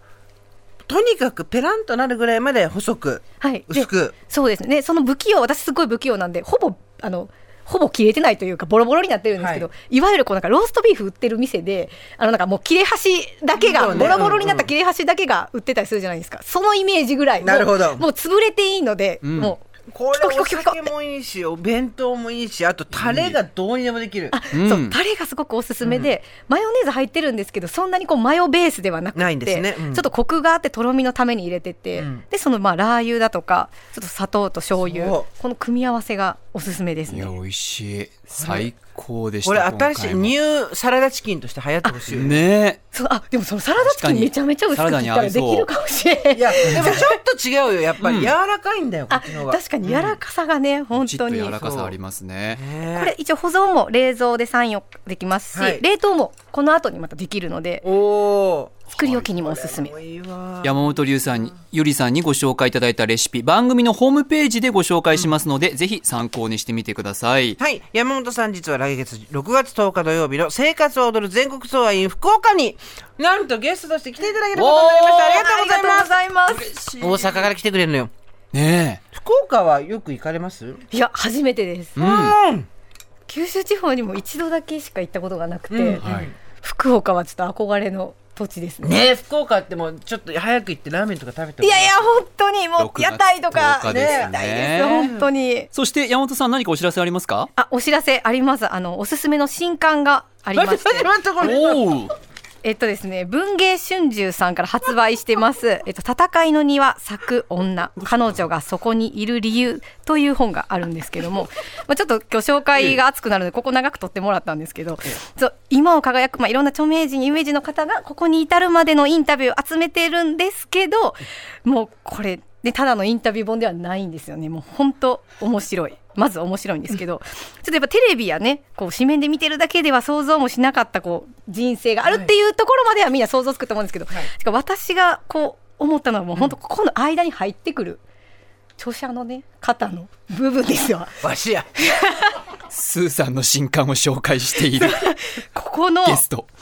うとにかくペランとなるぐらいまで細くはいで薄くそうですねでその不器用私すごい不器用なんでほぼあのほぼ切れてないというかボロボロになってるんですけど、、はいわゆるこうなんかローストビーフ売ってる店であのなんかもう切れ端だけそが、うねボロボロになった切れ端だけが売ってたりするじゃないですかそのイメージぐらいもうなるほどもう潰れていいので、んもうこピコピれおコピコピコって酒もいいしお弁当もいいしあとタレがどうにでもできるあ、うんそうタレがすごくおすすめで、マヨネーズ入ってるんですけどそんなにこうマヨベースではなくてないんですねうんちょっとコクがあってとろみのために入れてて、うんでそのまあラー油だとかちょっと砂糖と醤油そこの組み合わせがおすすめですいねや美味しい最高でしたこれ新しいニュューサラダチキンとして流行ってほしいよねねそうあでもそのサラダ確チキかンにめちゃめちゃ薄く切ったらできるかもしれないいやでもちょっと違うよやっぱりうん柔らかいんだよこあっちの方が確かに柔らかさがね、え本ちょ当っとに柔らかさありますねねこれ一応保存も冷蔵で34できますし、はい冷凍もこの後にまたできるのでおお作り置きにもおすすめ、いいわ山本龍さんにゆりさんにご紹介いただいたレシピ番組のホームページでご紹介しますので、ぜひ参考にしてみてくださいはい山本さん実は来月6月10日土曜日の「生活を踊る全国ツアー in 福岡」になんとゲストとして来ていただけることになりましたありがとうございますざいます大阪から来てくれるのよね福岡はよく行かれますいや初めてです、えうんうん九州地方にも一度だけしか行ったことがなくて、うんはい福岡はちょっと憧れの土地ですねねえ福岡ってもうちょっと早く行ってラーメンとか食べていやいや本当にも6う月屋台とか10日ねですね行きたいです本当にそして山本さん何かお知らせありますかあお知らせありますあのおすすめの新刊がありま待っして待ってて待ってこれおおえっとですね、文芸春秋さんから発売してます。えっと、戦いの庭咲く女、彼女がそこにいる理由という本があるんですけども。まあ、ちょっと今日紹介が熱くなるので、ここ長く取ってもらったんですけど。そう、今を輝く、まあ、いろんな著名人、有名人の方が、ここに至るまでのインタビューを集めてるんですけど。もう、これ、で、ただのインタビュー本ではないんですよね。もう、本当面白い。まず面白いんですけど、ちょっとやっぱテレビやね、こう紙面で見てるだけでは想像もしなかったこう人生があるっていうところまではみんな想像つくと思うんですけど、てか私がこう思ったのはもう本当ここの間に入ってくる著者のね方の部分ですよ。わしや スーさんの新刊を紹介して いるここのゲスト